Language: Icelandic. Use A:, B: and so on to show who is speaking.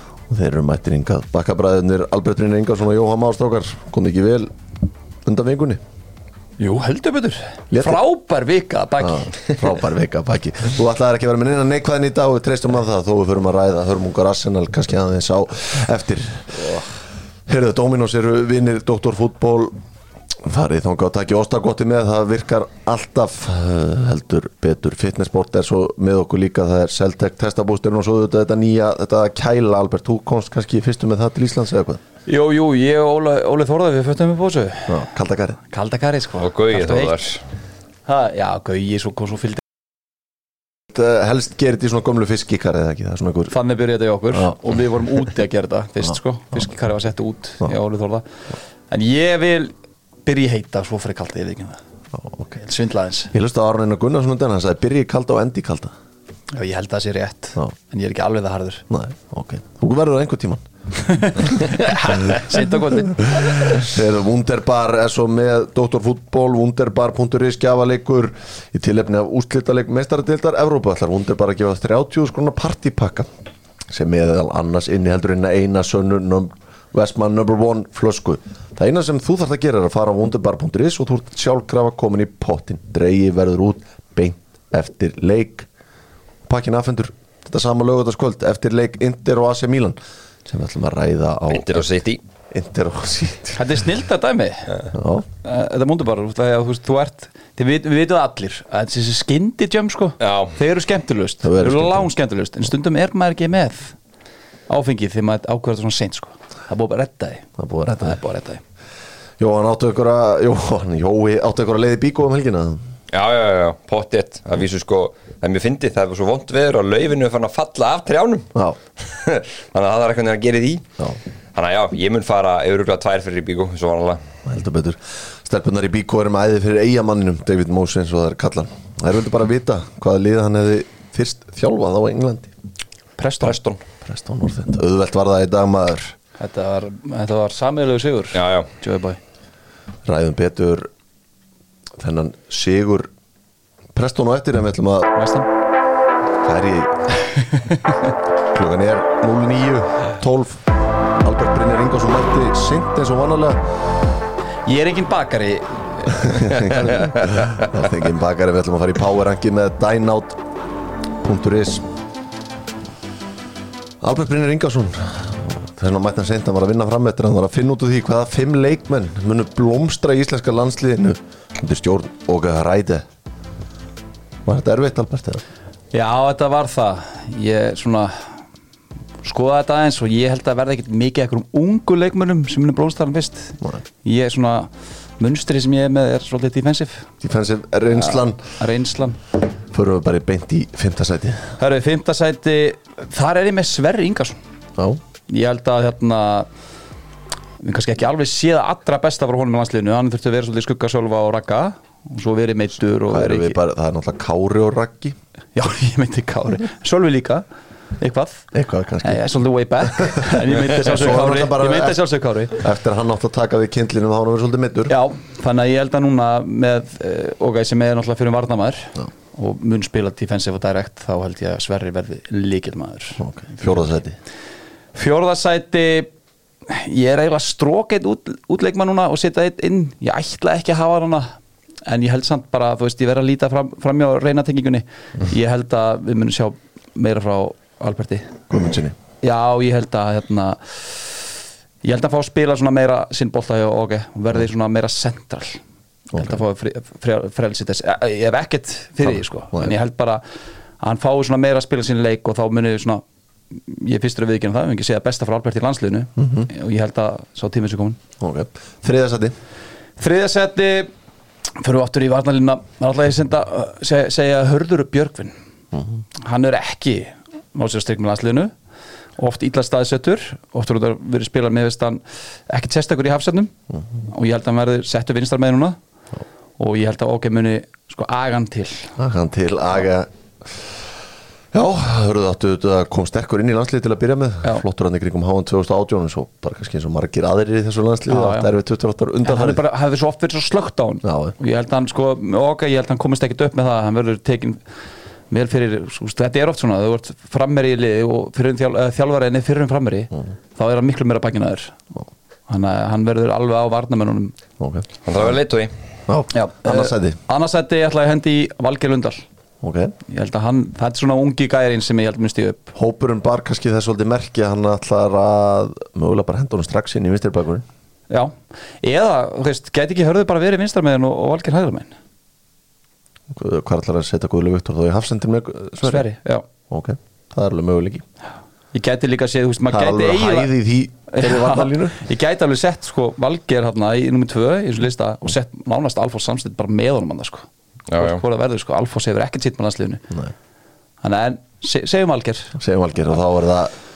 A: og þeir eru mættir yngað bakkabræðinir Albertrin Ingarsson og Jóhann Mástrákar kom ekki vel undan vingunni
B: Jú, heldur betur.
A: Léttir.
B: Frábær vika baki.
A: Já, frábær vika baki. Þú ætlaðir ekki að vera með neina neikvæðin í dag og við treystum að það þó við förum að ræða hörmungar Arsenal kannski aðeins á eftir. Heyrðu, Dominos eru vinnir Doktorfútból farið þangað að taki óstakotti með. Það virkar alltaf eh, heldur betur. Fitnessport er svo með okkur líka. Það er Celtec testabústurinn og svo þetta, þetta nýja, þetta kæla Albert, þú komst kannski fyrstu með það til Íslands eða hvað?
B: Jú, jú, ég og Óli, Óli Þórðar við föttum við bósu
A: Já, kalda garið.
B: Kaldakari, sko.
C: Og Gauji
B: og
C: Þórðar.
B: Já, Gauji, svo, svo fylgdi
A: Eh, Helst gerir þetta í svona gömlu fiskikar eða ekki, það er svona einhver
B: Þannig byrjaði þetta í okkur.
A: Já.
B: Og við vorum úti að gera þetta fyrst, sko. Fiskikari var sett út
A: Já.
B: í Óli Þórðar. En ég vil byrja í heita Svo fyrir kalda, ég veit ekki um það.
A: Já, ok.
B: Svindlaðins
A: Ég hlusta á Arnina Gunnarsson um den, hann sagði byrja í kalda og endi kalda.
B: Já, ég held að það sé rétt
A: Já.
B: En ég er ekki alveg það harður.
A: Nei, ok, þú verður það einhver tíman
B: Sint á kvöldi
A: Þegar Wunderbar er svo með Dóttorfútból, Wunderbar.is gjafaleikur í tilefni af úslitaleg meistaradildar Evrópa ætlar Wunderbar að gefa 30 skrona partipakka sem meðal annars inniheldur inn eina sönnu num, Westman number one flösku. Það eina sem þú þarft að gera er að fara á wunderbar.is og þú ert sjálfkrafa komin í pottin dreigi verður út beint eftir leik. Pakkin affendur þetta sama lögutaskvöld eftir leik Inter og AC Milan sem við ætlum að ræða á
C: Indir og City.
A: Inter og City.
B: Þetta er snilda dæmi.
A: Já,
B: Eh, Þetta múndur bara, við vitum það allir að þessi skyndi jömm sko, þeir eru skemmtilegust þeir eru lang skemmtilegust, en stundum er maður ekki með áfengið þegar maður ákveður þetta svona seint sko, það er búið að redda því.
A: Það er búið að
B: að redda því.
A: Jóhann áttu ykkur að Jóhann, Jói áttu ykkur að leiði bíkó um helgina?
C: Já, já, já, já, pottétt Það vísu sko, það er mjög fyndið Það er svo vond veður og laufinu er fann að falla af trjánum.
A: Já,
C: Þannig að það er eitthvað að gera í því.
A: Já.
C: Þannig að já, ég mun fara Euruglega tvær fyrir í bíkó, svo vanlega
A: heldur betur. Stelpunar í bíkó eru með æði fyrir eigamanninum David Moses og það er kallan Það er vildi bara vita hvaða lið hann hefði fyrst þjálfað á Englandi.
B: Preston,
C: Preston
A: Preston
B: Þetta var, þetta var sammeðlegu sigur.
C: Já, já,
B: Joey Boy.
A: Ræðum betur þennan sigur. Preston og eftir en við ætlum að Það er í Klukkan er 09.12 Albert Brynjar Ingarsson mætti sint eins og vanalega.
B: Ég er engin bakari.
A: Það er engin bakari, við ætlum að fara í powerranki með dynout.is Albert Brynjar Ingarsson þess að mættan seint hann var að vinna fram eftir hann var að finna út úr því hvaða fimm leikmenn munu blómstra í íslenska landsliðinu undir stjórn og ræði Var þetta erfitt Albert? eða?
B: Já, þetta var það. Ég svona skoða þetta aðeins og ég held að verða ekkert mikið ekkur um ungu leikmönnum sem munu blómstæðan fyrst.
A: Nei.
B: Ég er svona munstri sem ég er með er svolítið defensive.
A: Defensive reynslan.
B: Reynslan.
A: Förum við bara beint í fymta sæti
B: Það eru fymta sæti þar er ég með Sverri Ingarsson
A: Já,
B: ég held að hérna við kannski ekki alveg séð allra besta frá honum í landsliðinu, hann þurfti að vera svolítið skugga Sölva og Ragga og svo verið meittur og verið
A: er
B: ekki
A: bara, það er náttúrulega Kári og Raggi.
B: Já, ég meinti Kári, Sölvi líka. Eitthvað,
A: Eitthvað kannski.
B: Ég er svolítið way back. En ég meinti sjálfsög Kári.
A: náttúrulega Eftir að hann átt að taka við kindlinum þá hann verið svolítið mittur
B: já, þannig að ég held að núna með uh, Ógæ sem er náttúrulega fyrir varnamæður og mun spila defensive og direct þá held ég að Sverri verði líkilmaður
A: okay. Fjóraðsæti
B: Fjórðasæti ég er eiginlega strókeitt út, útleikma núna og setja eitt inn. Ég ætla ekki að hafa hana en ég held samt bara, þú veist, ég verð að líta fram, fram hjá reynatengingunni. Ég held að við munum sjá meira frá Alberti.
A: Guðmundsinni
B: já, ég held að hérna, ég held að fá að spila svona meira sinn hjá OG og verði svona meira central. Ég held að fá fri, fri, frelsi þess Eh, ég hef ekkert fyrir því sko. en ég held bara að hann fái svona meira að spila sín leik og þá muni svona ég er fyrstur að viðkynna það, við hefum ekki segja besta frá Albert í landsliðinu. Og ég held að sá tímið sem komin
A: okay. Þriðasæti
B: þriðasetti fyrir við aftur í varnalínuna alltaf ég senda, segja, segja Hörður Björgvin. Hann er ekki náttúrulega styrk með landsliðinu. Oft illa staðsettur oft er verið spilað með veist hann ekki testakur í hafsendum og ég held að hann verði settur vinstar með núna. Og ég held að OK muni sko agan til.
A: Hann til aga Já, hörðu áttu þetta kom sterkur inn í landslið til að byrja með.
B: Já.
A: flottur hann í kringum háan 2018 en svo bara kannski eins og margir aðrir í þessu landslið það er við 28
B: En hann er
A: undanfarið
B: bara, hefði svo oft verið svo slögt á hann
A: Já.
B: og ég held að hann sko, ok, ég held að hann komist ekkit upp með það hann verður tekin vel fyrir sko, þetta er oft svona, þú ert frammeri í liði og fyrir þjál, þjálfariðinni fyrir um frammeri þá er hann miklu meira bakinaður þannig að hann verður alveg á varnamennunum
A: Ok,
C: Hann þarf að vera leitói
B: Já,
A: annarsæti.
B: ætla ég að hendi í Valgeir Lundal
A: Ok,
B: ég held að hann, það er svona ungi gærin sem ég held að minnst ég upp.
A: Hópurinn bar kannski þess að hann ætlar að mögulega bara henda honum strax inn í vinstirbækurinn
B: Já, eða, þú veist, gæti ekki hörðu bara verið vinstarmegin og, Valgeir hægramenn
A: Hvað ætlar að setja Guðlu Viktor þá í hafsendin með Sverri?
B: Sveri, já.
A: Ok, það er alveg möguleiki.
B: Ég gæti líka séð, þú veist,
A: Það
B: maður
A: er
B: gæti
A: alveg
B: eiginlega-
A: hæði í því þeirri varnalínu
B: Ég gæti alveg sett sko Valgeir hérna í nummer 2 í þessu lista og sett nánast Alfons samstitt bara með honum hann sko
C: Já, já.
B: Hvort það verður sko, Alfons hefur ekkert sitt með landsliðinu.
A: Nei,
B: Þannig en, se, segjum Valgeir
A: segjum Valgeir og þá er það